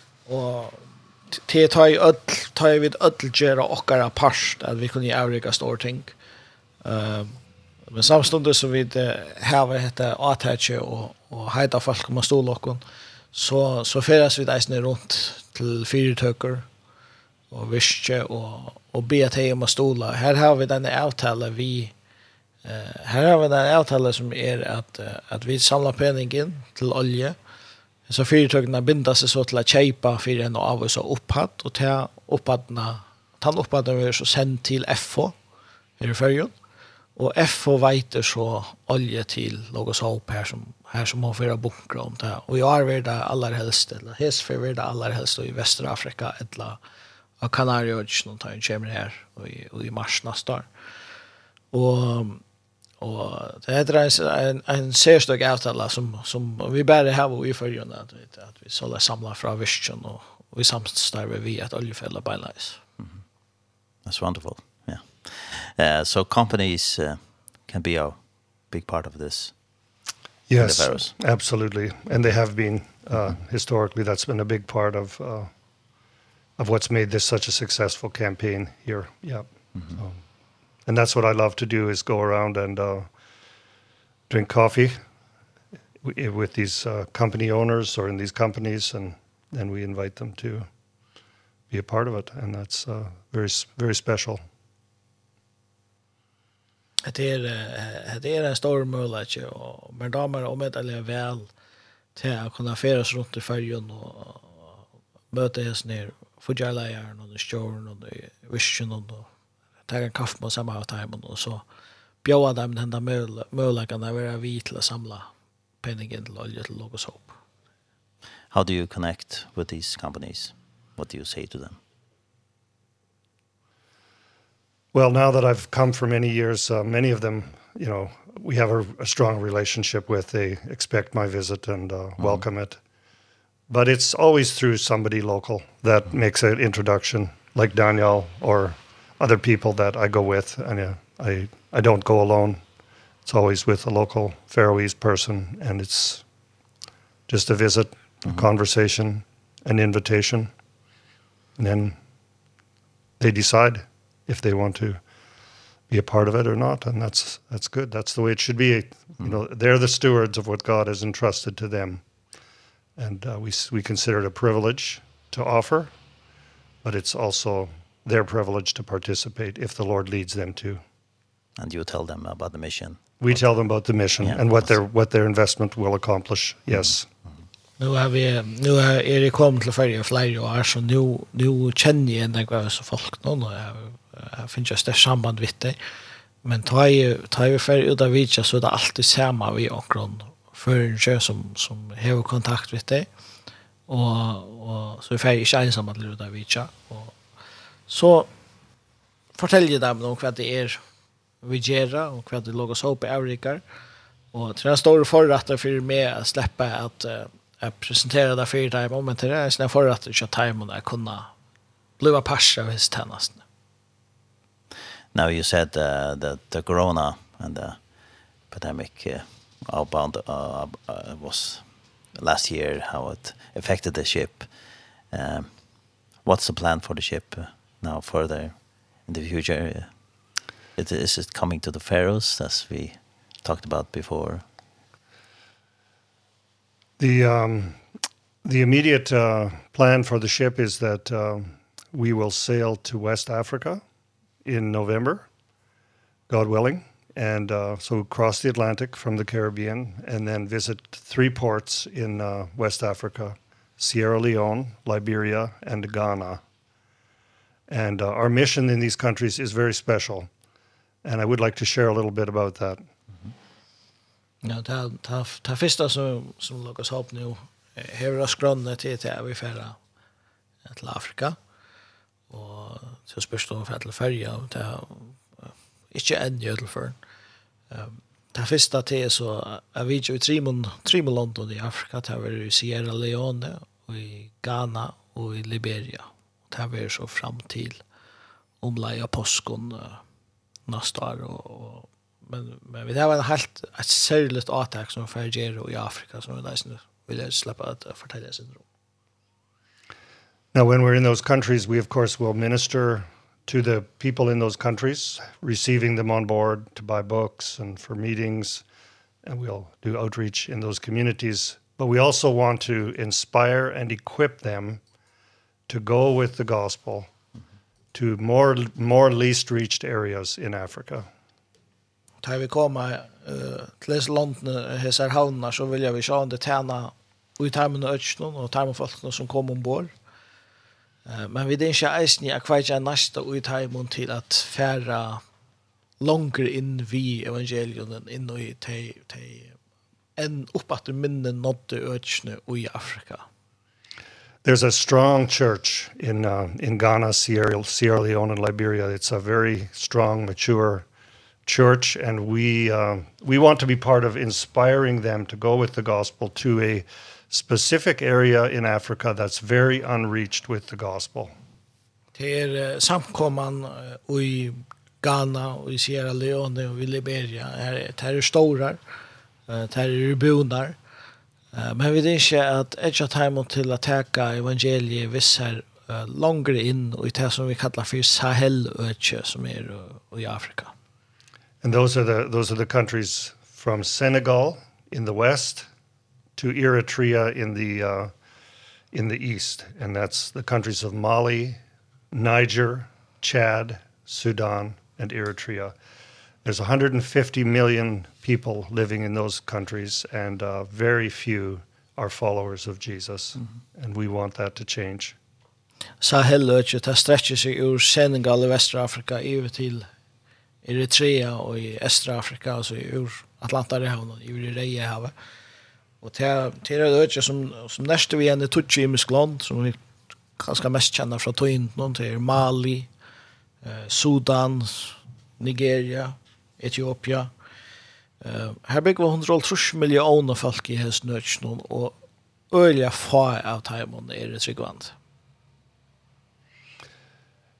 och te ta i öll tar i vid öll gera och era att vi kunde avrika stor ting. Ehm men samstundes vi vid här hette Atache och och heita folk kommer stå lockon så så färdas vi där runt till fyrtöcker och viske och och be till om stola. Här har vi den avtalen vi eh här har vi den avtalen som är att att vi samlar penningen till olje Så företagna binder sig så till att köpa för en av oss upphatt och ta upphattna tan upphattna vi så sent till FH i förrjun och FH veiter så olje till något så här som här som har fyra bunkrar om det här. Och jag är det allra helst eller hes för det allra helst i västra Afrika eller av Kanarieöarna tar en kemer här och i, och i mars nästa år. Och Og det heter en en, en særstøk avtale som som vi bare har i følgen, at vi at vi sålla samla från og, og vi samstarver vi et oljefälla by lies. Mm -hmm. That's wonderful. Yeah. Uh, so companies uh, can be a big part of this. Yes, absolutely. And they have been uh, historically that's been a big part of uh, of what's made this such a successful campaign here. Yeah. Mm -hmm. so and that's what I love to do is go around and uh drink coffee with these uh, company owners or in these companies and then we invite them to be a part of it and that's uh, very very special. Det er det er en stor mulighet og men damer og med alla väl till att kunna färdas runt i fergen och møte hästen ner för jag lägger och den og och vision ta en kaffe med samma av och så bjöd dem den där möjligheten att vara vid till att samla penningen till olja till logos såp. How do you connect with these companies? What do you say to them? Well, now that I've come for many years, uh, many of them, you know, we have a, a strong relationship with. They expect my visit and uh, mm -hmm. welcome it. But it's always through somebody local that mm -hmm. makes an introduction, like Daniel or other people that I go with. and uh, I I don't go alone. It's always with a local Faroese person and it's just a visit, mm -hmm. a conversation, an invitation. And then they decide if they want to be a part of it or not and that's that's good that's the way it should be you know they're the stewards of what God has entrusted to them and uh, we we consider it a privilege to offer but it's also their privilege to participate if the Lord leads them to. And you tell them about the mission. We tell them about the mission yeah, and what their what their investment will accomplish. Yes. Nu har vi nu har er det kom till färja flyg och är så nu nu känner jag ändå vad så folk nu och jag finns just det samband vitt det. Men ta ju ta ju för ut av vilka så det alltid samma vi och grund för en sjö som som har kontakt vitt det. Och och så är färja inte ensam att luta vilka och så forteller jeg dem om hva det er vi gjør, og hva det låg oss opp i avrikar. Og til den store forretter for meg å slippe at uh, jeg presenterer det for dem, men til den store forretter ikke time og jeg kunne bli av parser av hans tjenestene. Now you said uh, that the corona and the pandemic uh, outbound uh, uh, was last year, how it affected the ship. Um, what's the plan for the ship? Uh, now further in the future. It is it coming to the Pharaohs as we talked about before. The um the immediate uh plan for the ship is that uh, we will sail to West Africa in November, God willing, and uh so cross the Atlantic from the Caribbean and then visit three ports in uh West Africa, Sierra Leone, Liberia and Ghana And uh, our mission in these countries is very special. And I would like to share a little bit about that. Ja, ta ta ta första som som Lucas Hope nu här har skronnat till till vi färra till Afrika. Och så spörst om för till färja och ta inte en jödel för. Ehm ta första till så är vi ju i Trimon Trimon i Afrika, ta vi i Sierra Leone och i Ghana och i Liberia. Mm Det har så fram til omleia påskon uh, neste år. Og, og, men, men det har en helt et særlig avtak som vi gjør i Afrika, som vi nesten vil jeg slippe at fortelle sin rom. Now, when we're in those countries, we of course will minister to the people in those countries, receiving them on board to buy books and for meetings, and we'll do outreach in those communities. But we also want to inspire and equip them to go with the gospel to more more least reached areas in Africa. Ta vi komma eh till landene hesar havnar så vill jag vi sjå det tärna ut här med öknen och tar med folken som kom ombord. Eh men vi det inte är ni akvaja nästa ut här mot till att färra longer in vi evangelion in i te te en uppåt minnen nådde ökne i Afrika. There's a strong church in uh, in Ghana, Sierra, Sierra Leone and Liberia. It's a very strong, mature church and we uh, we want to be part of inspiring them to go with the gospel to a specific area in Africa that's very unreached with the gospel. Ter samkomman i Ghana och i Sierra Leone och i Liberia är det här är stora, det här är bonar. Men vi vet ikke at Edja Time til å teka evangeliet visser uh, langere inn i det som vi kallar for Sahel-økje som er uh, i Afrika. And those are the those are the countries from Senegal in the west to Eritrea in the uh, in the east and that's the countries of Mali, Niger, Chad, Sudan and Eritrea. There's 150 million people living in those countries and uh very few are followers of Jesus mm -hmm. and we want that to change. Sahel løtje ta stretcher seg ur Senegal i Vestrafrika över til Eritrea og i Østrafrika altså ur Atlantarhavn i Reihavet. Og til er det økje som som neste vi ender touch i Muskland som vi kanskje mest kjenner fra Tøyen noen til Mali, eh, Sudan, Nigeria, Etiopia. Uh, her bygger vi 130 millioner folk i hans nødgjøn, og øyelig få av teimen er det tryggvand.